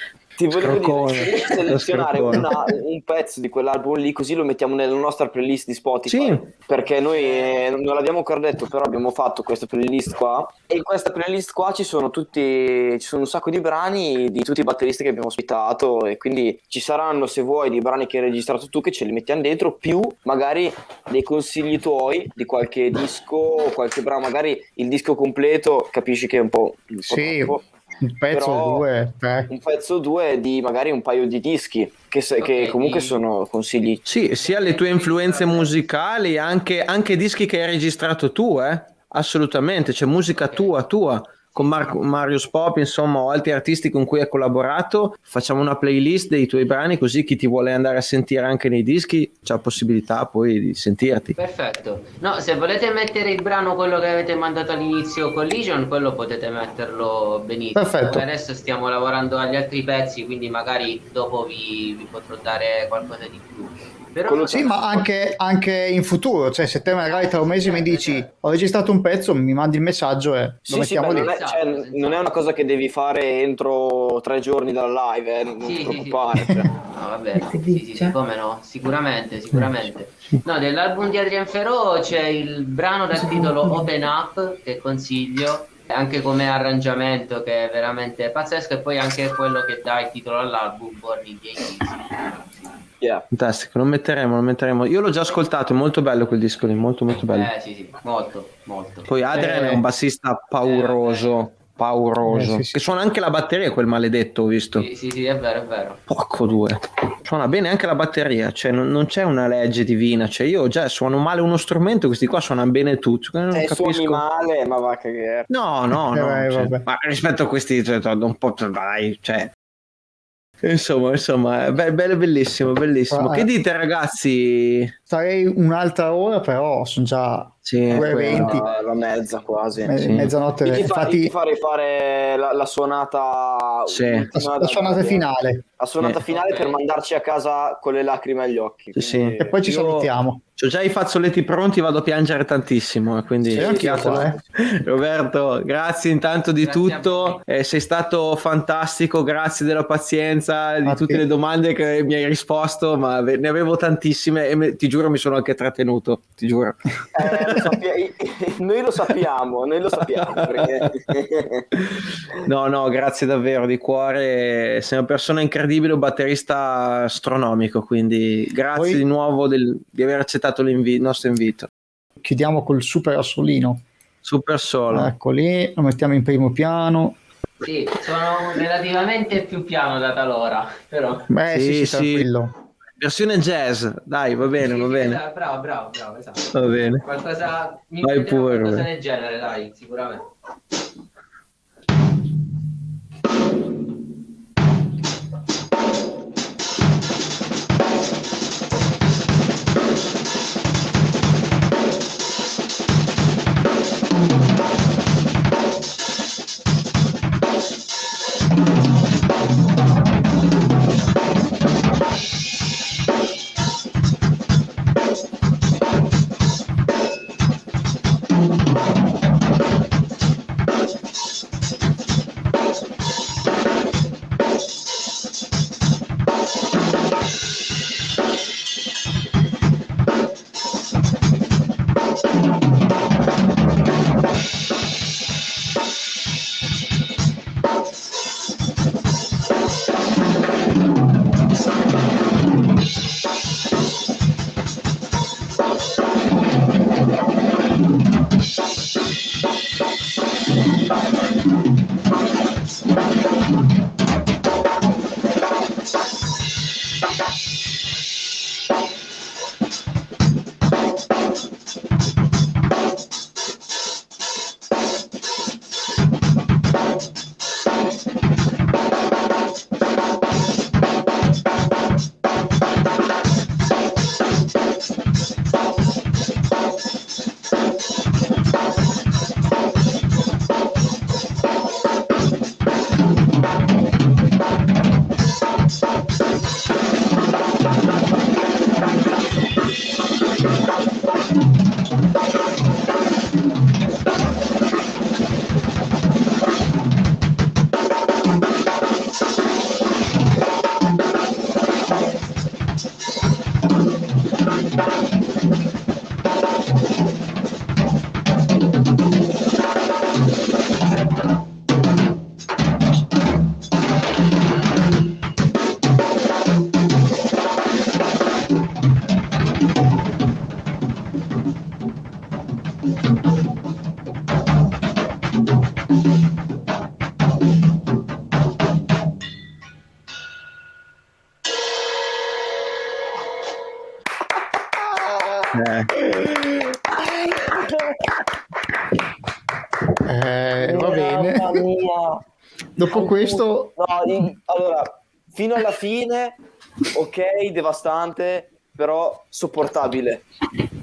ti volevo Scroccone. dire, se selezionare una- un pezzo di quell'album lì, così lo mettiamo nella nostra playlist di Spotify. Sì. Perché noi eh, non l'abbiamo ancora detto, però abbiamo fatto questa playlist qua. E in questa playlist qua ci sono tutti, ci sono un sacco di brani di tutti i batteristi che abbiamo ospitato. E quindi ci saranno, se vuoi, dei brani che hai registrato tu che ce li mettiamo dentro, più magari dei consigli tuoi di qualche disco, qualche brano, magari il disco completo, capisci che è un po'. un po' Sì, troppo un pezzo o due, tre. un pezzo o due di magari un paio di dischi che, se- che comunque sono consigli Sì, sia le tue influenze musicali, anche, anche dischi che hai registrato tu, eh? Assolutamente, c'è musica tua, tua. Con Mar- Marius Pop, insomma, o altri artisti con cui hai collaborato, facciamo una playlist dei tuoi brani, così chi ti vuole andare a sentire anche nei dischi c'ha possibilità poi di sentirti. Perfetto. No, se volete mettere il brano quello che avete mandato all'inizio Collision, quello potete metterlo benissimo. Perfetto. Adesso stiamo lavorando agli altri pezzi, quindi magari dopo vi, vi potrò dare qualcosa di più. Però Sì, ma anche, anche in futuro, cioè se te magari tra un mese mi dici ho registrato un pezzo, mi mandi il messaggio e lo Sì, sì, mettiamo beh, lì. non, è, cioè, non è una cosa che devi fare entro tre giorni dalla live, eh, non Sì, ti sì, sì, preoccupare. sì. cioè. No, vabbè, sì, sì, sì, come no? Sicuramente, sicuramente. No, dell'album di Adrian Ferro c'è il brano dal titolo Open Up che consiglio, anche come arrangiamento che è veramente pazzesco e poi anche quello che dà il titolo all'album Born in 80s. Yeah. Fantastico, lo metteremo, lo metteremo. Io l'ho già ascoltato, è molto bello quel disco lì, molto molto bello. Eh sì, sì, molto, molto. Poi Adrian Eh. è un bassista pauroso, pauroso, Eh, sì, sì. che suona anche la batteria, quel maledetto, ho visto. Sì, sì, sì, è vero, è vero. Porco due. Suona bene anche la batteria, cioè non, non c'è una legge divina, cioè io già suono male uno strumento, questi qua suonano bene tutti, non suoni capisco. male, ma va a cagare. No, no, Eh, no, vai, cioè, vabbè. ma rispetto a questi, cioè, un po' dai, cioè. Insomma, insomma, è be- bello, bellissimo, bellissimo. Ah, Che dite ragazzi? Sarei un'altra ora, però sono già Sì, Due quello- venti. La, la mezza quasi. me- Sì. mezzanotte. Ti, fa- Infatti, ti farei fare la, la suonata Sì. la, la suonata da- finale. La suonata Sì. finale Ok. per mandarci a casa con le lacrime agli occhi. Sì, sì. E poi ci Io- salutiamo. Ho già i fazzoletti pronti, vado a piangere tantissimo. eh, Quindi, Sì, anch'io eh. Roberto, grazie intanto di Grazie tutto. Eh, sei stato fantastico, grazie della pazienza, di Ma tutte sì. le domande che mi hai risposto, ma ne avevo tantissime e me- ti giuro mi sono anche trattenuto, ti giuro. Eh, lo sappia- noi lo sappiamo, noi lo sappiamo. perché- No, no, grazie davvero di cuore. Sei una persona incredibile, un batterista astronomico. Quindi grazie Poi- di nuovo del- di aver accettato il nostro invito. Chiudiamo col super assolino. Super solo. Ecco lì, lo mettiamo in primo piano. Sì, sono relativamente più piano da talora, però... Beh, sì, Sì, sì, sì. tranquillo. Versione jazz, dai, va bene, Sì, va bene. esatto, Bravo, bravo, bravo, esatto. Va bene. Qualcosa, mi Vai pure, qualcosa del genere, dai, sicuramente. Dopo questo, No, in- allora, fino alla fine, ok, devastante, però sopportabile.